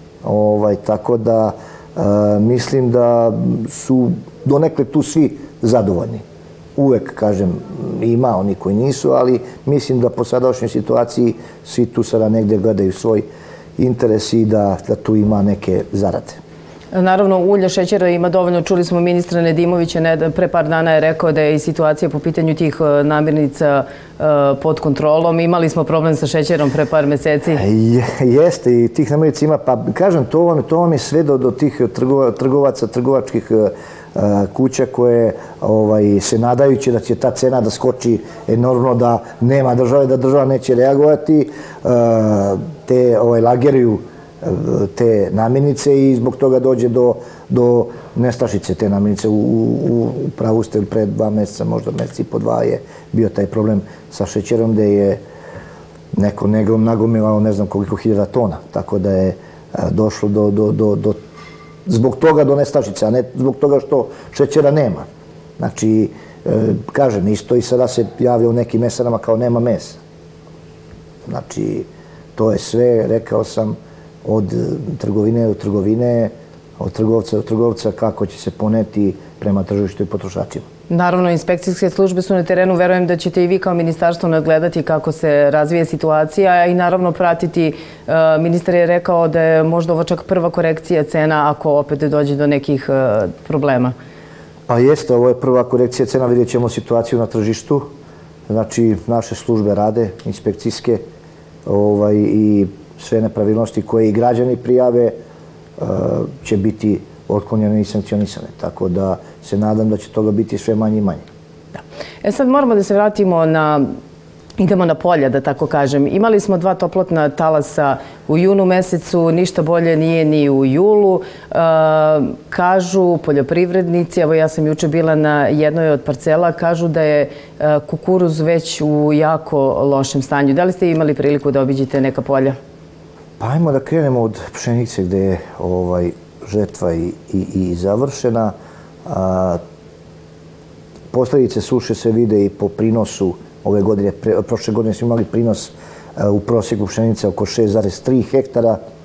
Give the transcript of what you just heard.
ovaj, tako da mislim da su donekle tu svi zadovoljni uvek, kažem, ima oni koji nisu, ali mislim da po sadašnjoj situaciji svi tu sada negde gledaju svoj interes i da, da tu ima neke zarade. Naravno, ulja šećera ima dovoljno. Čuli smo ministra Nedimovića, pre par dana je rekao da je i situacija po pitanju tih e, namirnica e, pod kontrolom. Imali smo problem sa šećerom pre par meseci. E, jeste, i tih namirnica ima. Pa, kažem, to vam, to vam je sve do, do tih trgovaca, trgovačkih kuća koje ovaj, se nadajući da će ta cena da skoči enormno, da nema države, da država neće reagovati, te ovaj, lageruju te namirnice i zbog toga dođe do, do nestašice te namirnice. U, u, u pravu ste pre dva meseca, možda meseci po dva je bio taj problem sa šećerom gde je neko negom nagomilao ne znam koliko hiljada tona, tako da je došlo do, do, do, do zbog toga do nestašice, a ne zbog toga što šećera nema. Znači, e, kažem, isto i sada se javlja u nekim mesanama kao nema mesa. Znači, to je sve, rekao sam, od trgovine do trgovine, od trgovca do trgovca, kako će se poneti prema tržištu i potrošačima. Naravno, inspekcijske službe su na terenu. Verujem da ćete i vi kao ministarstvo nadgledati kako se razvije situacija i naravno pratiti. E, ministar je rekao da je možda ovo čak prva korekcija cena ako opet dođe do nekih e, problema. Pa jeste, ovo je prva korekcija cena. Vidjet ćemo situaciju na tržištu. Znači, naše službe rade, inspekcijske, ovaj, i sve nepravilnosti koje i građani prijave, će biti otklonjene i sankcionisane. Tako da se nadam da će toga biti sve manje i manje. Da. E sad moramo da se vratimo na Idemo na polja, da tako kažem. Imali smo dva toplotna talasa u junu mesecu, ništa bolje nije ni u julu. E, kažu poljoprivrednici, evo ja sam juče bila na jednoj od parcela, kažu da je e, kukuruz već u jako lošem stanju. Da li ste imali priliku da obiđete neka polja? Pa ajmo da krenemo od pšenice gde je ovaj, žetva i, i, i završena. A, posledice suše se vide i po prinosu ove godine. Prošle godine smo imali prinos a, u prosjeku pšenice oko 6,3 hektara.